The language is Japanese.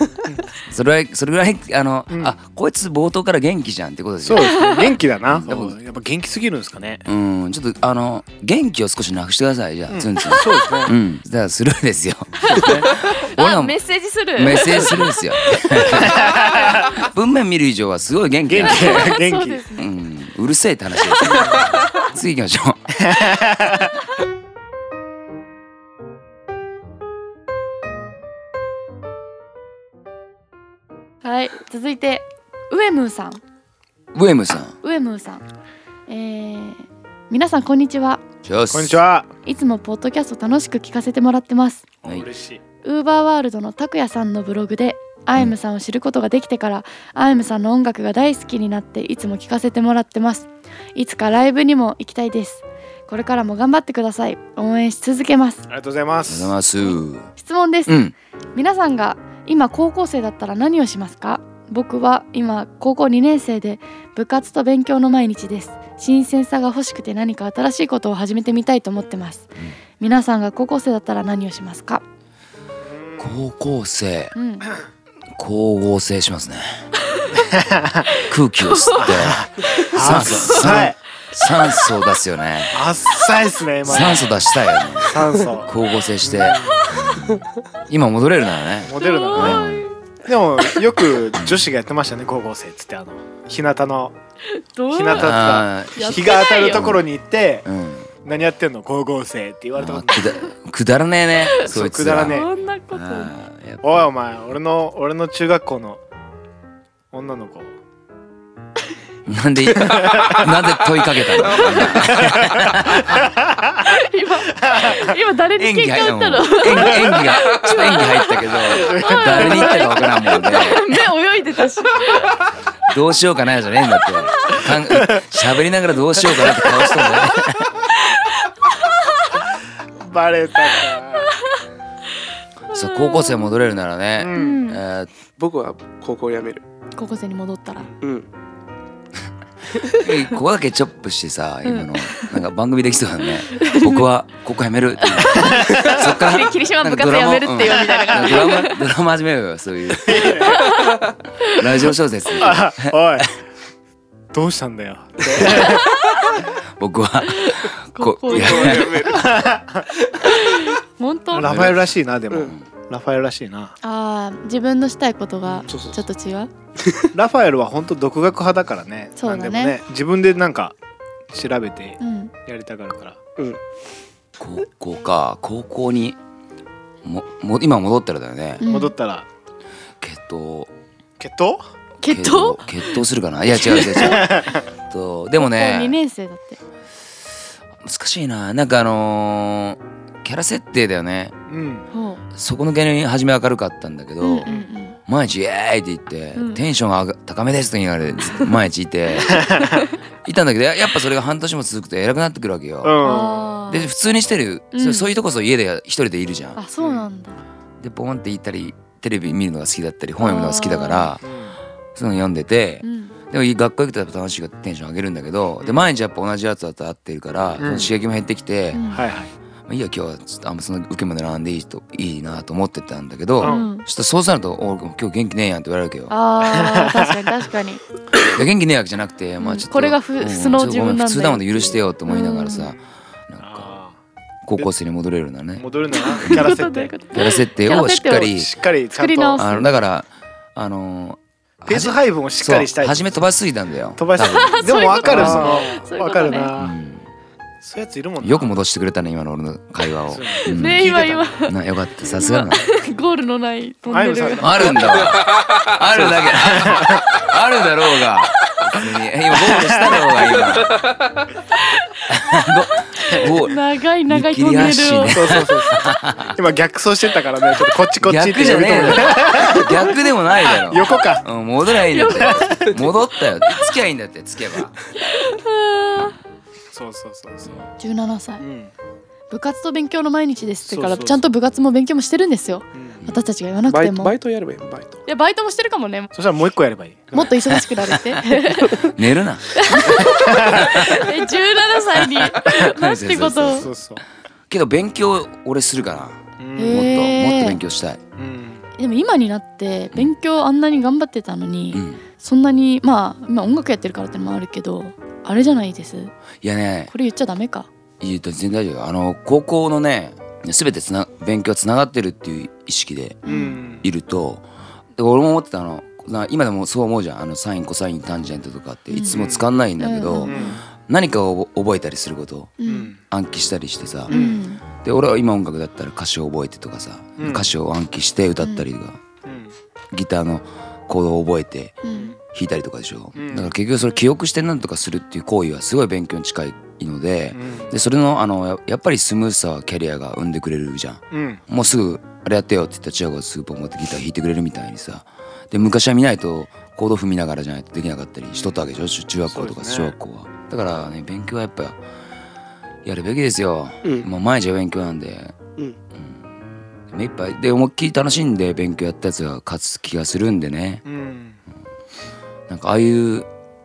それはそれぐらいあの、あこいつ冒頭から元気じゃんってことですそうよ。ですね元気だなでもやっぱ元気すぎるんですかねうん、ちょっとあの元気を少しなくしてくださいじゃあ、ツンツン。そうですねうん、だからスルーですよ。 俺あはメメッセージするッセージスルー ですよ。文面見る以上はすごい元気元なんで気 元そう気ですねうん、うるせえって話です。次行きましょう。はい続いてウエムーさんブエムさん。ウエムーさんえー、皆さんこんにちはここんにち。はいつもポッドキャスト楽しく聞かせてもらってますはいしいウーバーワールドの拓也さんのブログでアイムさんを知ることができてから、アイムさんの音楽が大好きになっていつも聴かせてもらってますいつかライブにも行きたいですこれからも頑張ってください応援し続けますありがとうございまありすがとうございます。う質問です、ん。皆さんが今高校生だったら何をしますか僕は今高校2年生で部活と勉強の毎日です新鮮さが欲しくて何か新しいことを始めてみたいと思ってます、皆さんが高校生だったら何をしますか高校生うん、光合成しますね空気を吸 って酸素は酸い酸素を出すよねあっさいっすね今酸素出したいよね酸素光合成してうん今戻れるならねモデルなのねうんでもよく女子がやってましたね高校生っつってあの日向の ど日向とかあーやって日ないよが当たるところに行ってうん「何やってんの高校生」って言わあれたこーとくだくだらねえねそうそいつらくだらねえんなこあーやっぱおいお前俺の俺の中学校の女の子なんでなんで問いかけ たの今今誰に演喧技嘩入売ったの演技演技がちょっと演技入ったけど誰に言ったかわからんもんね 目泳いでたしどうしようかなじゃねえんだってかん喋りながらどうしようかなって顔したんだねバレたかそう高校生戻れるならね、ううんえんー僕は高校を辞める。高校生に戻ったらうん。えここだけチョップしてさ今のなんか番組できそうだね僕はここやめるっていう そっか霧ら霧島なん部かド活ラやマめるってよみたいな感じうんなんかドラマドラマ始めようよそう いうラジオ小説おいどうしたんだよ僕はこここいや本当ラあファエルらしいなでも、うんラファエルらしいなあー自分のしたいことがちそうそうょっと違うラファエルは本当独学派だからねそうだねなんでも自分でなんか調べてうんやりたがるから、高校か高校にもも今戻ったらだよね、うん戻ったら血糖決闘決闘血糖するかないや違う 違う違うえっとでも2ね年生だって難しいななんかあのーキャラ設定だよねうんほうそこの芸人初め明るかったんだけど、うんうんうん毎日「イエーイ!」って言って、うんテンションが上が高めですって言われて毎日い ていたんだけどややっぱそれが半年も続くと偉くなってくるわけよ。うんあでー普通にしてる、うんそそういうとこそ家で一人でいるじゃん。あそうなんだでポンって行ったりテレビ見るのが好きだったり本読むのが好きだからそういうの読んでてう、んでも学校行くとやっぱ楽しいからテンション上げるんだけどで毎日やっぱ同じやつだと会ってるから、その刺激も減ってきて、うまんはいはいあいいや今日はちょっとあんまその受けも狙わんでいいといいなと思ってたんだけど、ううんちょっとそうすると「お今日元気ねえやん」って言われるわけよ。あー確かに 確かにいや元気ねえわけじゃなくて、まうあんちょっと、これがふうん素の自分なんだよ普通だもんで許してよと思いながらさ、なんかあ高校生に戻れるんだーね。戻るんだなキャラ設 どういうこ定とキャラ設定をしっかり、しっかりちゃ作んり直とすあのだからあのペースは配分をしっかりしたいそう初め飛ばしすぎたんだよ。飛ば多分し でもわかるそのそういうわことねかるうなんそういうやついるもんなよく戻してくれたね今の俺の会話をそう。 うんね今今なよかったさすがだな。ゴールのないトンあネゆみさルんあるんだわ。あるだけ。 あるだろうが。別にえ今ゴールしただろうが 今ゴ。ゴール長い長いトンネル見切りを発そうそうそうそう今逆走してたからねちょっとこっちこっちって逆じゃねえ言うだろ逆でもないだとろ思う横かうん戻りゃいいんだって戻ったよつきゃいいんだってつけばそうそうそうそう17う歳ん部活と勉強の毎日ですってかそらうそうそうちゃんと部活も勉強もしてるんですようん私たちが言わなくバてイトもバイトやればいいバイトいやバイトもしてるかもねそしたらもう一個やればいいもっと忙しくなるって 寝るなえ17 歳になんてそことそをうそうけど勉強俺するかなうもんへっとえーもっと勉強したいうんでも今になって勉強あんなに頑張ってたのに、うんそんなにまあ今音楽やってるからってのもあるけどあれじゃないですいやねこれ言っちゃダメかいや全然大丈夫あの高校のね全てつな勉強つながってるっていう意識でうんいるとで俺も思ってたあのな今でもそう思うじゃんあのサインコサインタンジェントとかっていつも使わないんだけど、うん何かを覚えたりすることううんん暗記したりしてさ、うん、うんで俺は今音楽だったら歌詞を覚えてとかさ、うん歌詞を暗記して歌ったりとか、うんギターのコードを覚えてうん弾いたりとかでしょ、うんだから結局それ記憶して何とかするっていう行為はすごい勉強に近いので,、でそれのあのややっぱりスムーズさはキャリアが生んでくれるじゃんうんもうすぐあれやってよって言ったらチアゴがすぐポン持ってギター弾いてくれるみたいにさで昔は見ないとコード踏みながらじゃないとできなかったりしとったわけでしょ中中学校とかそ小うですね学校は、だからね勉強はやっぱやるべきですよ、うんまあ毎日は勉強なんでうん目いっぱいで思いっきり楽しんで勉強やったやつが勝つ気がするんでねうんなんかああいう